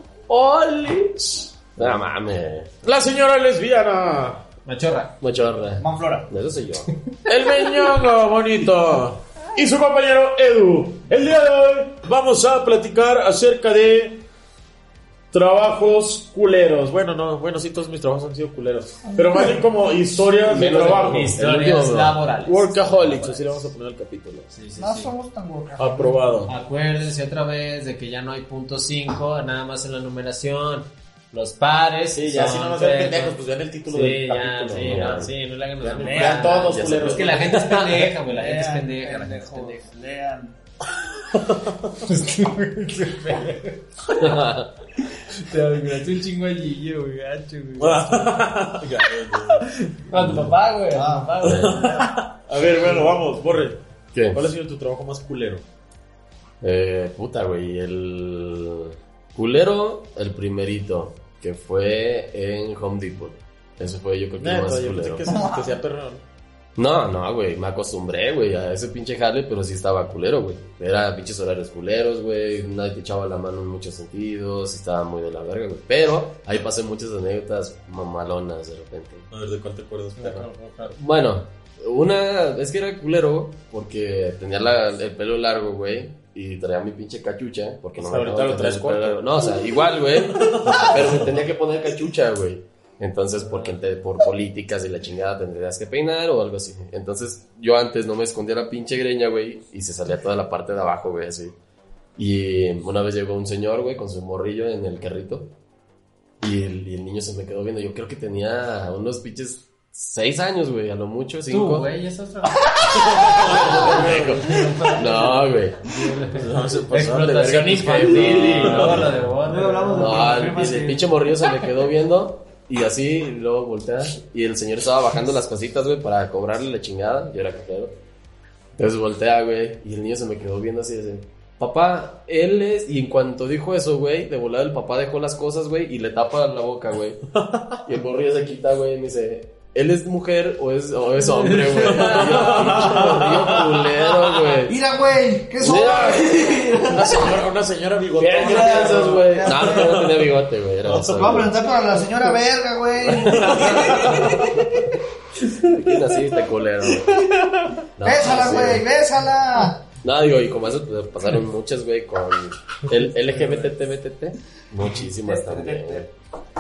¡Olis! No mames. la señora lesbiana, Machorra. Muchorra. Manflora. Eso soy yo. el meñongo bonito y su compañero Edu. El día de hoy vamos a platicar acerca de trabajos culeros. Bueno, no, bueno, sí, todos mis trabajos han sido culeros, pero más bien como historias de Menos de trabajo. mis. Historias último, laborales. Workaholics, así le vamos a poner el capítulo. Sí, sí, No sí. somos tan workaholics. Aprobado. Acuérdense otra vez de que ya no hay punto 5, nada más en la numeración. Los pares. Sí, ya son si no nos ven tres, pendejos, ¿no? pues vean el título Sí, del ya, capítulo. sí, ¿no? no, sí, no le hagan Ya, una vean mea. todos, Ya, culeros. Es que la gente es pendeja, güey, la gente es Lean, pendeja. La gente es pendejos, pendeja. lean. Te aventaste un chingo allí, güey, gacho, güey. Ah, Mm. A tu papá, güey, a tu papá, güey. A ver, bueno, vamos, Borre. ¿Qué? ¿Cuál ha sido tu trabajo más culero? Eh, puta, güey. El culero, el primerito, que fue en Home Depot. Eso fue yo creo que lo más Neta, yo pensé culero. que, se- que sea perro. No, no, güey. Me acostumbré, güey, a ese pinche jale, pero sí estaba culero, güey. Era pinches horarios culeros, güey. Nadie te echaba la mano en muchos sentidos. Estaba muy de la verga, güey. Pero ahí pasé muchas anécdotas mamalonas de repente. A ver, ¿de cuál te acuerdas? Bueno, una es que era culero porque tenía la- el pelo largo, güey, y traía mi pinche cachucha porque no O sea, me ahorita acabo lo de traes tener el corto. pelo largo. No, o sea, igual, güey, pero me tenía que poner cachucha, güey. Entonces, porque te- por políticas y la chingada tendrías que peinar o algo así. Entonces, yo antes no me escondía la pinche greña, güey, y se salía toda la parte de abajo, güey, así. Y una vez llegó un señor, güey, con su morrillo en el carrito. Y el, y el niño se me quedó viendo. Yo creo que tenía unos pinches seis años, güey, a lo mucho, cinco. Tú, güey, ya estás trabajando. No, güey. No, se Pues, pasaron de verga Explotación mis infantil y jefes. luego lo de vos. Luego hablamos de- No, el, Confirma, sí. el pinche morrillo se me quedó viendo. Y así, y luego voltea. Y el señor estaba bajando las cositas, güey, para cobrarle la chingada. Yo era cajero. Entonces voltea, güey. Y el niño se me quedó viendo así, así. Papá, él es. Y en cuanto dijo eso, güey, de volada el papá dejó las cosas, güey, y le tapa la boca, güey. Y el morrillo se quita, güey, y me dice. ¿Él es mujer o es, o es hombre, güey? Y yo, pinche morrillo culero, güey. Mira, güey, ¿qué son? Una señora, una señora bigotona. Bien, gracias, güey. Ya No, no, no tenía bigote, güey. Era Vamos a eso, güey. preguntar para la señora verga, güey. ¿Quién naciste, culero? güey? No, bésala, sí, güey, bésala. No, digo, y como esas pues, pasaron muchas, güey, con el LGBTTBTT. Muchísimas también, güey.